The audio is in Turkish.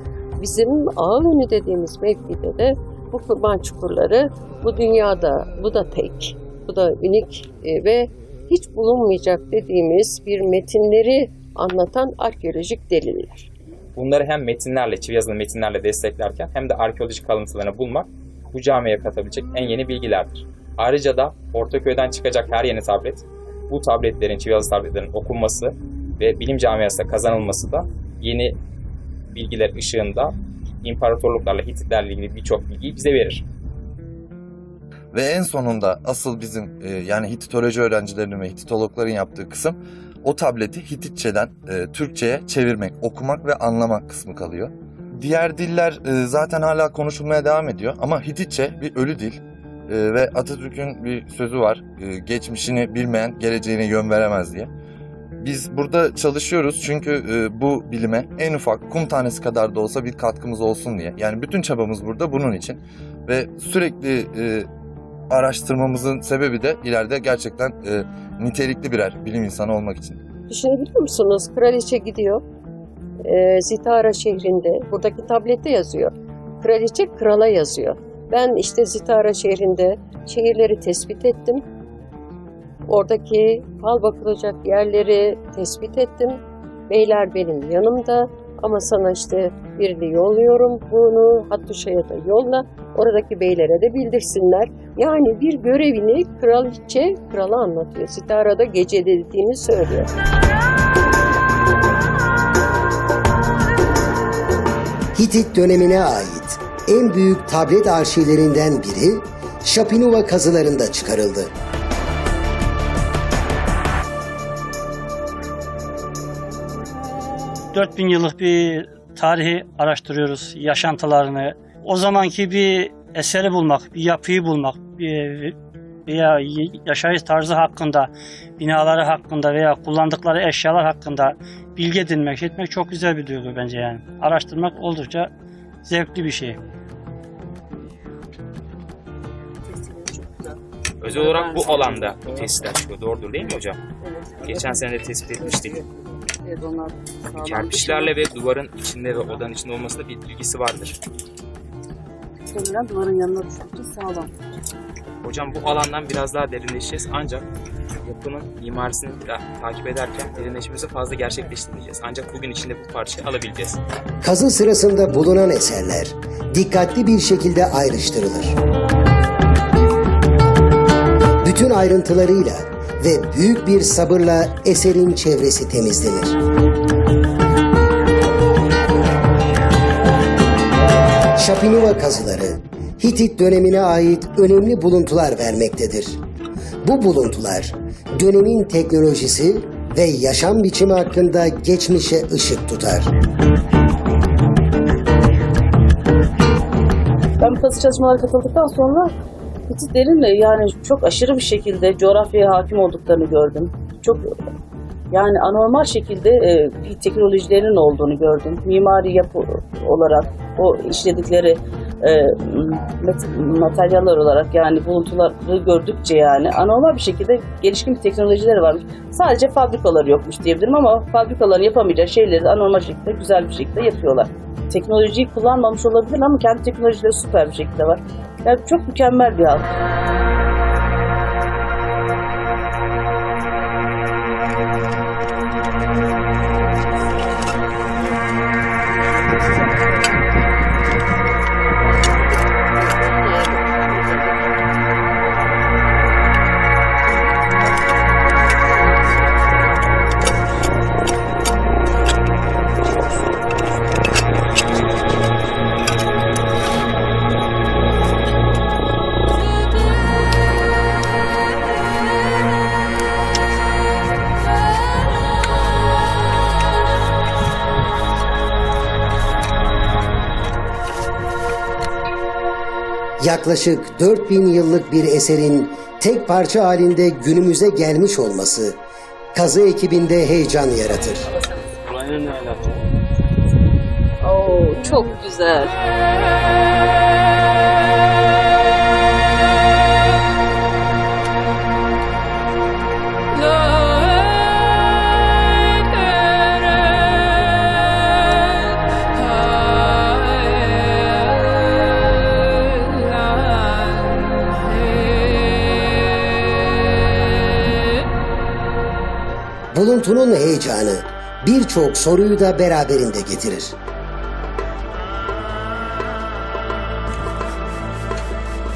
bizim Ağönü dediğimiz mevkide de bu kurban çukurları bu dünyada, bu da tek, bu da unik e, ve hiç bulunmayacak dediğimiz bir metinleri anlatan arkeolojik deliller. Bunları hem metinlerle, çivi yazılı metinlerle desteklerken hem de arkeolojik kalıntılarını bulmak bu camiye katabilecek en yeni bilgilerdir. Ayrıca da Ortaköy'den çıkacak her yeni tablet, bu tabletlerin, çivi yazılı tabletlerin okunması ve bilim camiasında kazanılması da yeni bilgiler ışığında imparatorluklarla, Hititlerle ilgili birçok bilgiyi bize verir. Ve en sonunda asıl bizim e, yani Hititoloji öğrencilerinin ve Hititologların yaptığı kısım o tableti Hititçeden e, Türkçe'ye çevirmek, okumak ve anlamak kısmı kalıyor. Diğer diller e, zaten hala konuşulmaya devam ediyor ama Hititçe bir ölü dil E, ve Atatürk'ün bir sözü var. E, geçmişini bilmeyen geleceğine yön veremez diye. Biz burada çalışıyoruz çünkü e, bu bilime en ufak kum tanesi kadar da olsa bir katkımız olsun diye. Yani bütün çabamız burada bunun için ve sürekli e, araştırmamızın sebebi de ileride gerçekten e, nitelikli birer bilim insanı olmak için. Düşünebiliyor musunuz? Kraliçe gidiyor. e, Zitara şehrinde, buradaki tablette yazıyor. Kraliçe krala yazıyor. Ben işte Zitara şehrinde şehirleri tespit ettim. Oradaki fal bakılacak yerleri tespit ettim. Beyler benim yanımda ama sana işte birini yolluyorum. Bunu Hattuşa'ya da yolla. Oradaki beylere de bildirsinler. Yani bir görevini kraliçe krala anlatıyor. Sitara'da gece dediğini söylüyor. Hitit dönemine ait en büyük tablet arşivlerinden biri Şapinuva kazılarında çıkarıldı. 4000 yıllık bir tarihi araştırıyoruz, yaşantılarını. O zamanki bir eseri bulmak, bir yapıyı bulmak, bir veya yaşayış tarzı hakkında, binaları hakkında veya kullandıkları eşyalar hakkında bilgi edinmek, etmek çok güzel bir duygu bence yani. Araştırmak oldukça zevkli bir şey. Özel olarak bu alanda bu testler çıkıyor. Doğrudur değil mi hocam? Geçen sene de tespit etmiştik. Evet, onlar sağlam. Kerpiçlerle ve duvarın içinde ve odanın içinde olmasında bir ilgisi vardır. Muhtemelen duvarın yanına düştükçe sağlam. Hocam bu alandan biraz daha derinleşeceğiz ancak yapının mimarisini ta- takip ederken derinleşmemizi fazla gerçekleştirmeyeceğiz. Ancak bugün içinde bu parçayı alabileceğiz. Kazı sırasında bulunan eserler dikkatli bir şekilde ayrıştırılır. Bütün ayrıntılarıyla ve büyük bir sabırla eserin çevresi temizlenir. Şapinuva kazıları Hitit dönemine ait önemli buluntular vermektedir. Bu buluntular dönemin teknolojisi ve yaşam biçimi hakkında geçmişe ışık tutar. Ben bu kazı çalışmalara katıldıktan sonra Hititlerin yani çok aşırı bir şekilde coğrafyaya hakim olduklarını gördüm. Çok yani anormal şekilde e, teknolojilerinin olduğunu gördüm. Mimari yapı olarak o işledikleri e, materyaller olarak yani buluntuları gördükçe yani anormal bir şekilde gelişkin bir teknolojileri varmış. Sadece fabrikaları yokmuş diyebilirim ama fabrikaların yapamayacağı şeyleri de anormal şekilde güzel bir şekilde yapıyorlar. Teknolojiyi kullanmamış olabilir ama kendi teknolojileri süper bir şekilde var. Yani çok mükemmel bir halk. Yaklaşık 4000 yıllık bir eserin tek parça halinde günümüze gelmiş olması kazı ekibinde heyecan yaratır. Oo, çok güzel. Buluntunun heyecanı birçok soruyu da beraberinde getirir.